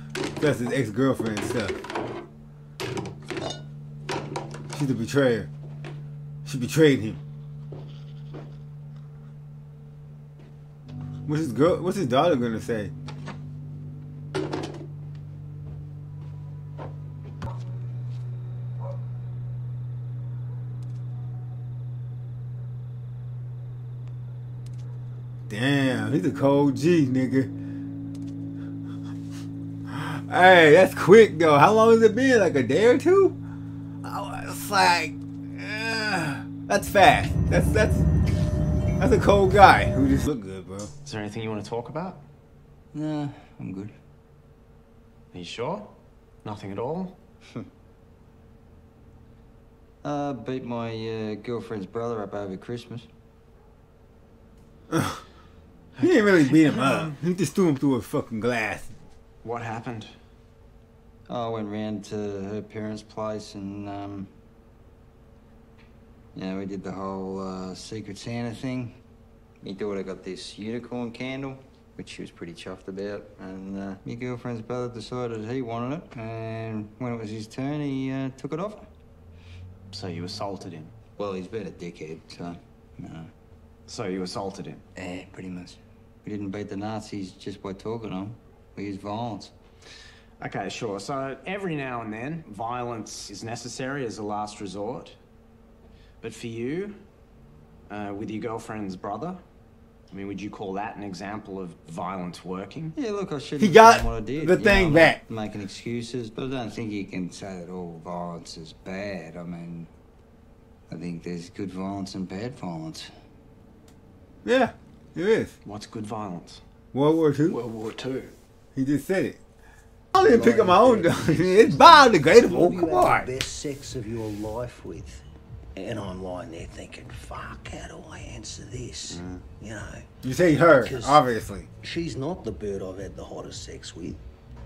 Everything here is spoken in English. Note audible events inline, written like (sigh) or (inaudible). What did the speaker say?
that's his ex-girlfriend stuff. She's a betrayer. She betrayed him. What's his girl? What's his daughter gonna say? Damn, he's a cold G, nigga. Hey, that's quick though. How long has it been? Like a day or two? I was like, uh, that's fast. That's that's that's a cold guy who just look good, bro. Is there anything you want to talk about? Nah, I'm good. Are you sure? Nothing at all? (laughs) Uh, beat my uh, girlfriend's brother up over Christmas. He didn't really beat him up. (laughs) He just threw him through a fucking glass. What happened? I went round to her parents' place and, um, you know, we did the whole uh, Secret Santa thing. My daughter got this unicorn candle, which she was pretty chuffed about, and uh, my girlfriend's brother decided he wanted it, and when it was his turn, he uh, took it off her. So you assaulted him? Well, he's been a dickhead, so, no. So you assaulted him? Yeah, pretty much. We didn't beat the Nazis just by talking to them. We used violence. Okay, sure. So every now and then, violence is necessary as a last resort. But for you, uh, with your girlfriend's brother, I mean, would you call that an example of violence working? Yeah, look, I shouldn't He have got done what I did. the you thing know, back. Making excuses, but I don't think you can say that all violence is bad. I mean, I think there's good violence and bad violence. Yeah, there is. What's good violence? World War II. World War Two. He just said it. I didn't pick up my own. (laughs) it's biodegradable. Come on. the best sex of your life with. And I'm lying there thinking, fuck, how do I answer this? Mm. You know, You say her, obviously. she's not the bird I've had the hottest sex with.